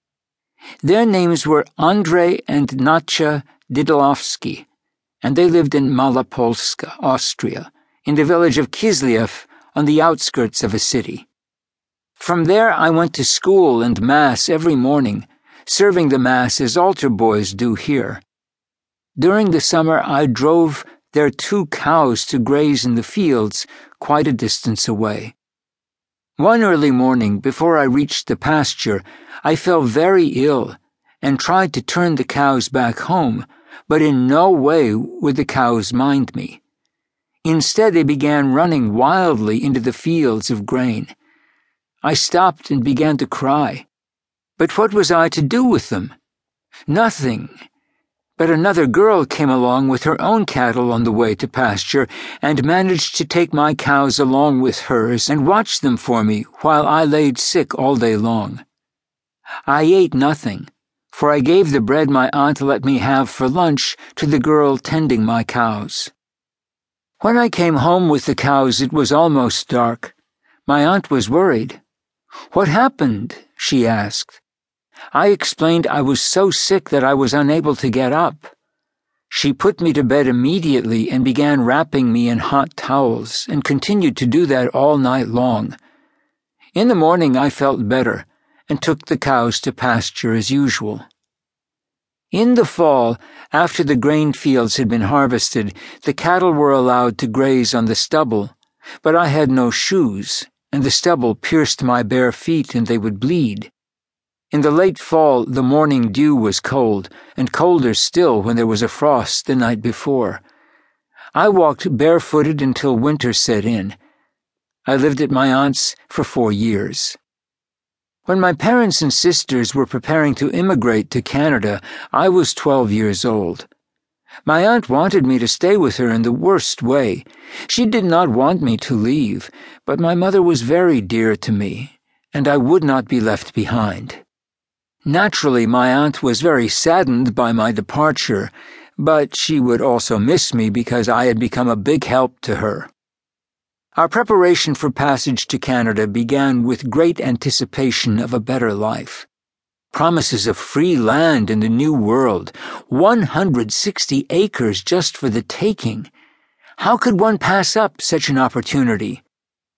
Their names were Andrei and Natcha Didolovsky, and they lived in Malopolska, Austria, in the village of Kislyev on the outskirts of a city. From there I went to school and Mass every morning, serving the Mass as altar boys do here. During the summer I drove their two cows to graze in the fields quite a distance away. One early morning, before I reached the pasture, I fell very ill and tried to turn the cows back home, but in no way would the cows mind me. Instead, they began running wildly into the fields of grain. I stopped and began to cry. But what was I to do with them? Nothing. But another girl came along with her own cattle on the way to pasture and managed to take my cows along with hers and watch them for me while I laid sick all day long. I ate nothing, for I gave the bread my aunt let me have for lunch to the girl tending my cows. When I came home with the cows, it was almost dark. My aunt was worried. What happened? she asked. I explained I was so sick that I was unable to get up. She put me to bed immediately and began wrapping me in hot towels and continued to do that all night long. In the morning I felt better and took the cows to pasture as usual. In the fall, after the grain fields had been harvested, the cattle were allowed to graze on the stubble, but I had no shoes and the stubble pierced my bare feet and they would bleed. In the late fall, the morning dew was cold, and colder still when there was a frost the night before. I walked barefooted until winter set in. I lived at my aunt's for four years. When my parents and sisters were preparing to immigrate to Canada, I was 12 years old. My aunt wanted me to stay with her in the worst way. She did not want me to leave, but my mother was very dear to me, and I would not be left behind. Naturally, my aunt was very saddened by my departure, but she would also miss me because I had become a big help to her. Our preparation for passage to Canada began with great anticipation of a better life promises of free land in the New World, 160 acres just for the taking. How could one pass up such an opportunity?